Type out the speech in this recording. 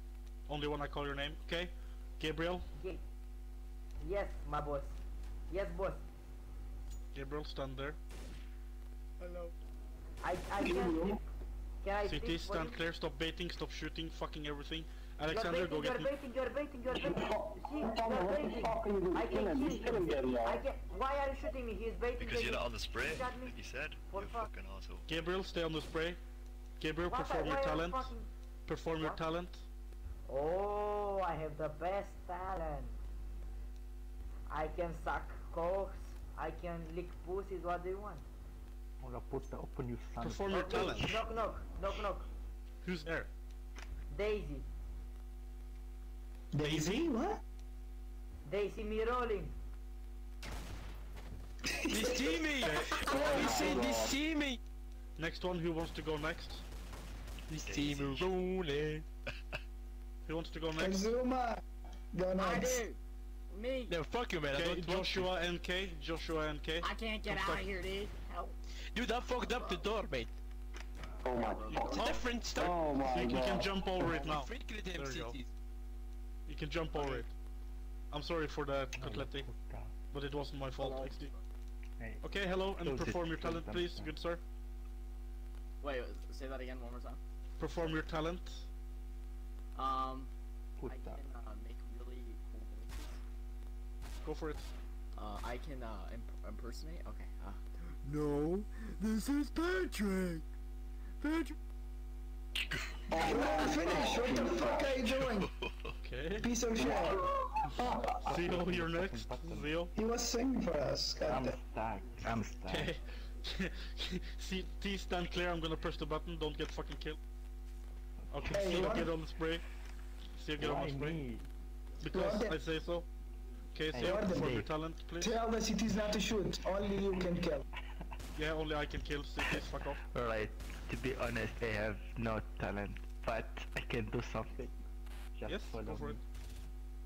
Only when I call your name, okay? Gabriel, Ye- Yes, my boss. Yes, boss. Gabriel, stand there. Hello. I I can't... Can I CT, speak for stand clear, stop baiting, stop shooting, fucking everything. You're Alexander, go baiting, get you're baiting, you're baiting, you're baiting. See, you're what the baiting. fuck are you? I can him, kill just kill him, him. Gabriel. I can. Why are you shooting me? He's baiting. Because you're not on the spray, Shot like you said. For You fuck. fucking asshole. Gabriel, stay on the spray. Gabriel, What, perform why your talent. fucking- Perform your talent. Oh, I have the best talent. I can suck cocks. I can lick pussies. What do you want? I'm gonna put the open you son. of- Perform your Okay, talent. Knock, knock, knock, knock. Who's there? Daisy. Daisy, what? They see me rolling. They see me! They say they see me! Next one, who wants to go next? They see me rolling. Who wants to go next? Exuma, go I next. do. Me. No, fuck you, man. I Okay, don't want to. Joshua NK. Joshua NK. I can't get Come out back. of here, dude. Help. Dude, I fucked up the door, mate. Oh my god. It's a god. different start. Oh my You, you can jump over it now. Freaking them There you go. You can jump over it. I'm sorry for that, Cotletti, Put down. but it wasn't my fault. XD. Okay, hello, and perform your talent, please, good sir. Wait, say that again one more time. Perform your talent. Um, put I can uh, make really cool voices. Go for it. Uh, I can uh, imp- impersonate. Okay. Uh, no, this is Patrick. Patrick. Hey, man, finish. What the fuck are you doing? Okay. Piece of shit. Theo, you're next. Theo. He was singing for us. God I'm damn. stacked. I'm stacked. Okay. See, T, stand clear. I'm gonna press the button. Don't get fucking killed. Okay, Hey, see you you want- get on the spray. See you get on the spray. me? Because want I say so. Okay, Hey, see you what the perform your talent, please. Tell the CTs not to shoot. Only you can kill. Yeah, only I can kill. So please fuck off. Alright, to be honest, I have no talent, but I can do something. Just Yes, follow go for me. it.